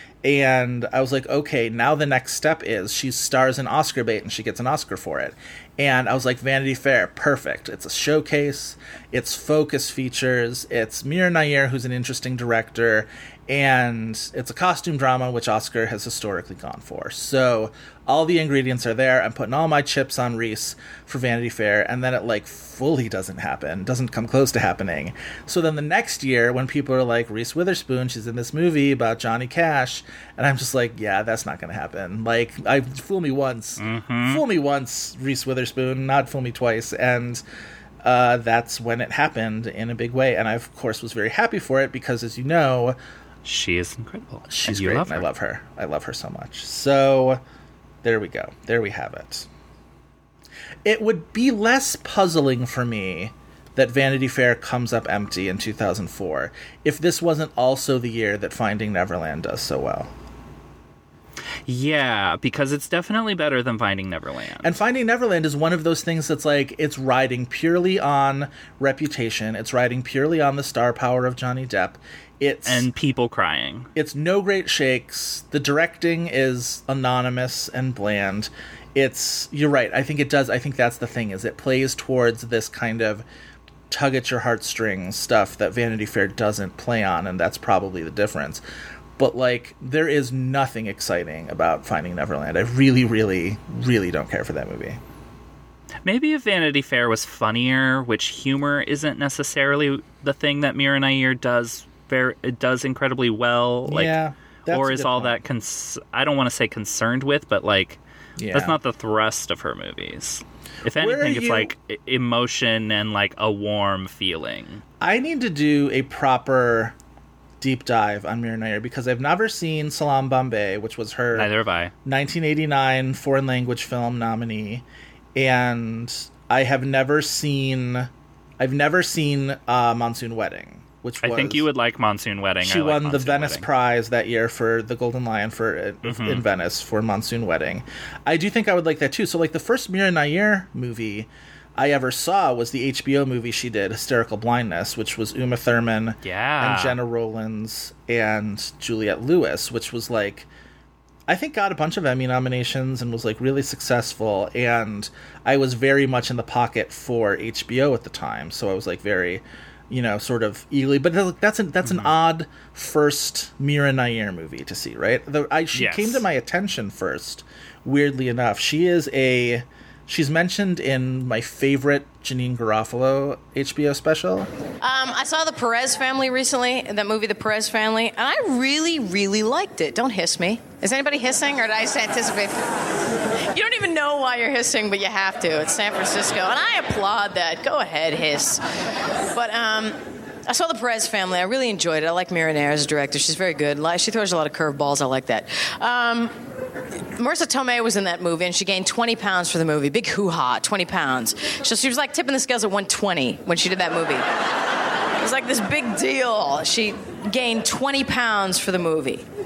And I was like, okay, now the next step is she stars in Oscar bait and she gets an Oscar for it. And I was like, Vanity Fair, perfect. It's a showcase, it's focus features, it's Mira Nair, who's an interesting director, and it's a costume drama, which Oscar has historically gone for. So all the ingredients are there. I'm putting all my chips on Reese for Vanity Fair, and then it like fully doesn't happen, doesn't come close to happening. So then the next year, when people are like, Reese Witherspoon, she's in this movie about Johnny Cash, and I'm just like, yeah, that's not going to happen. Like, I fool me once, mm-hmm. fool me once, Reese Witherspoon, not fool me twice, and uh, that's when it happened in a big way. And I, of course, was very happy for it because, as you know, She is incredible. she's great. love and. I love her. I love her so much. So there we go. There we have it. It would be less puzzling for me that Vanity Fair comes up empty in 2004 if this wasn't also the year that Finding Neverland does so well. Yeah, because it's definitely better than Finding Neverland. And Finding Neverland is one of those things that's like it's riding purely on reputation. It's riding purely on the star power of Johnny Depp. It's and people crying. It's no great shakes. The directing is anonymous and bland. It's you're right. I think it does. I think that's the thing is it plays towards this kind of tug at your heartstrings stuff that Vanity Fair doesn't play on, and that's probably the difference. But like, there is nothing exciting about Finding Neverland. I really, really, really don't care for that movie. Maybe if Vanity Fair was funnier, which humor isn't necessarily the thing that Mira Nair does very it does incredibly well. Like, Yeah, or is all point. that cons- I don't want to say concerned with, but like Yeah. that's not the thrust of her movies. If anything, it's you- like emotion and like a warm feeling. I need to do a proper deep dive on Mira Nair because I've never seen Salaam Bombay, which was her Neither have I. 1989 foreign language film nominee, and I have never seen. I've never seen uh, Monsoon Wedding, which I think you would like Monsoon Wedding. She like won the Venice Wedding. Prize that year for the Golden Lion for uh, Mhm. in Venice for Monsoon Wedding. I do think I would like that too. So like the first Mira Nair movie I ever saw was the HBO movie she did, Hysterical Blindness, which was Uma Thurman Yeah. and Gena Rowlands and Juliette Lewis, which was like I think got a bunch of Emmy nominations and was like really successful and I was very much in the pocket for HBO at the time, so I was like very you know, sort of eagerly, but that's an that's Mm-hmm. an odd first Mira Nair movie to see, right? The, I, she Yes. came to my attention first, weirdly enough. She is a she's mentioned in my favorite Janeane Garofalo HBO special. Um, I saw the Perez family recently, that movie, The Perez Family, and I really, really liked it. Don't hiss me. Is anybody hissing, or did I just anticipate? You don't even know why you're hissing, but you have to. It's San Francisco, and I applaud that. Go ahead, hiss. But um, I saw the Perez family. I really enjoyed it. I like Mira Nair as a director. She's very good. She throws a lot of curveballs. I like that. Um, Marisa Tomei was in that movie, and she gained 20 pounds for the movie. Big hoo ha, 20 pounds. So she was like tipping the scales at 120 when she did that movie. It was like this big deal. She gained 20 pounds for the movie.